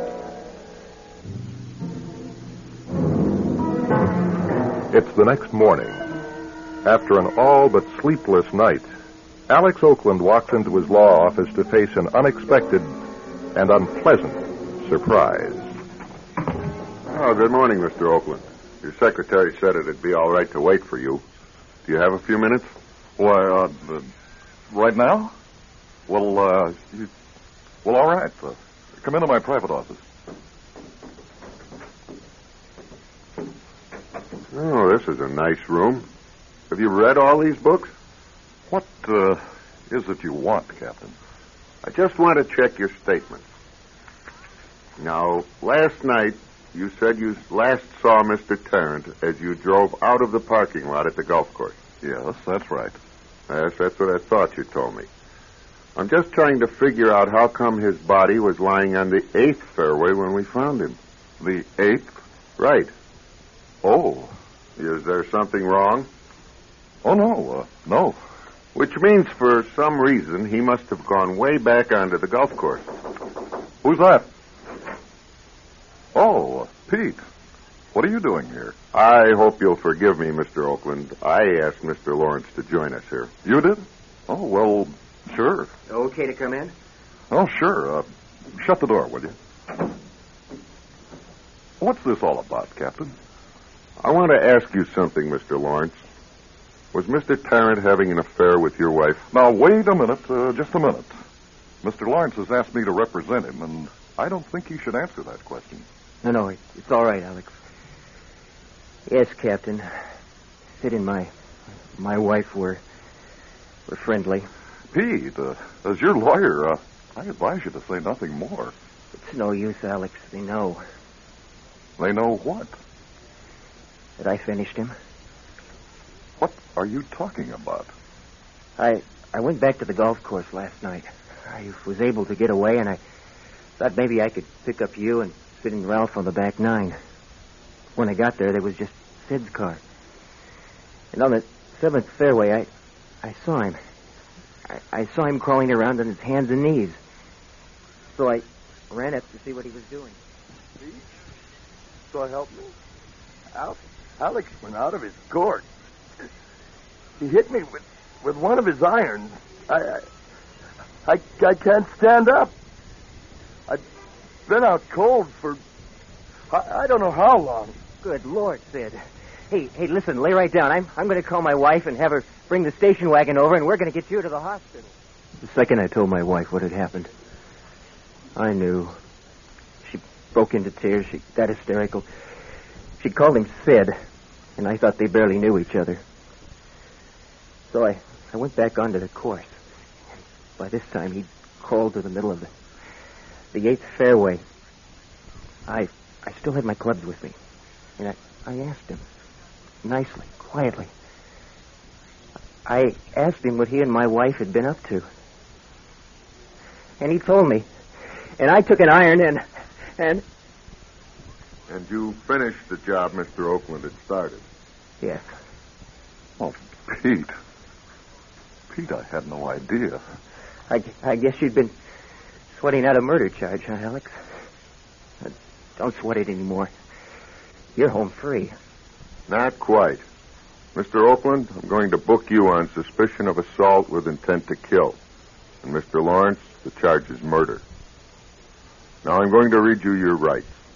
It's the next morning. After an all but sleepless night, Alex Oakland walks into his law office to face an unexpected and unpleasant surprise. Oh, good morning, Mr. Oakland. Your secretary said it'd be all right to wait for you. Do you have a few minutes? Why, uh, the- right now? Well, uh, you, well, all right. Uh, come into my private office. Oh, this is a nice room. Have you read all these books? What uh, is it you want, Captain? I just want to check your statement. Now, last night, you said you last saw Mr. Tarrant as you drove out of the parking lot at the golf course. Yes, that's right. Yes, that's what I thought you told me. I'm just trying to figure out how come his body was lying on the eighth fairway when we found him. The eighth? Right. Oh, Is there something wrong? oh no, uh, no. Which means for some reason he must have gone way back onto the golf course. Who's that? Oh, uh, Pete. What are you doing here? I hope you'll forgive me, Mr. Oakland. I asked Mr. Lawrence to join us here. You did? Oh well, sure. Okay to come in? Oh sure. Uh, shut the door, will you? What's this all about, Captain? I want to ask you something, Mr. Lawrence. Was Mr. Tarrant having an affair with your wife? Now wait a minute, uh, just a minute. Mr. Lawrence has asked me to represent him, and I don't think he should answer that question. No, no, it, it's all right, Alex. Yes, Captain. Sid and my my wife were were friendly. Pete, uh, as your lawyer, uh, I advise you to say nothing more. It's no use, Alex. They know They know what? that I finished him. What are you talking about? I I went back to the golf course last night. I was able to get away, and I thought maybe I could pick up you and Sid and Ralph on the back nine. When I got there, there was just Sid's car. And on the seventh fairway, I I saw him. I, I saw him crawling around on his hands and knees. So I ran up to see what he was doing. So help me. Al- Alex went out of his gourd. He hit me with, with one of his irons. I, I, I, I can't stand up. I've been out cold for I, I don't know how long. Good Lord, Sid. Hey, hey, listen, lay right down. I'm, I'm going to call my wife and have her bring the station wagon over, and we're going to get you to the hospital. The second I told my wife what had happened, I knew. She broke into tears. She got hysterical. She called him Sid, and I thought they barely knew each other. So I, I went back onto the course. By this time, he'd crawled to the middle of the, the eighth fairway. I, I still had my clubs with me. And I, I asked him, nicely, quietly. I asked him what he and my wife had been up to. And he told me. And I took an iron and. and. And you finished the job Mr. Oakland had started. Yes. Oh, Pete. Pete, I had no idea. I, I guess you'd been sweating out a murder charge, huh, Alex? Uh, Don't sweat it anymore. You're home free. Not quite. Mr. Oakland, I'm going to book you on suspicion of assault with intent to kill. And Mr. Lawrence, the charge is murder. Now I'm going to read you your rights.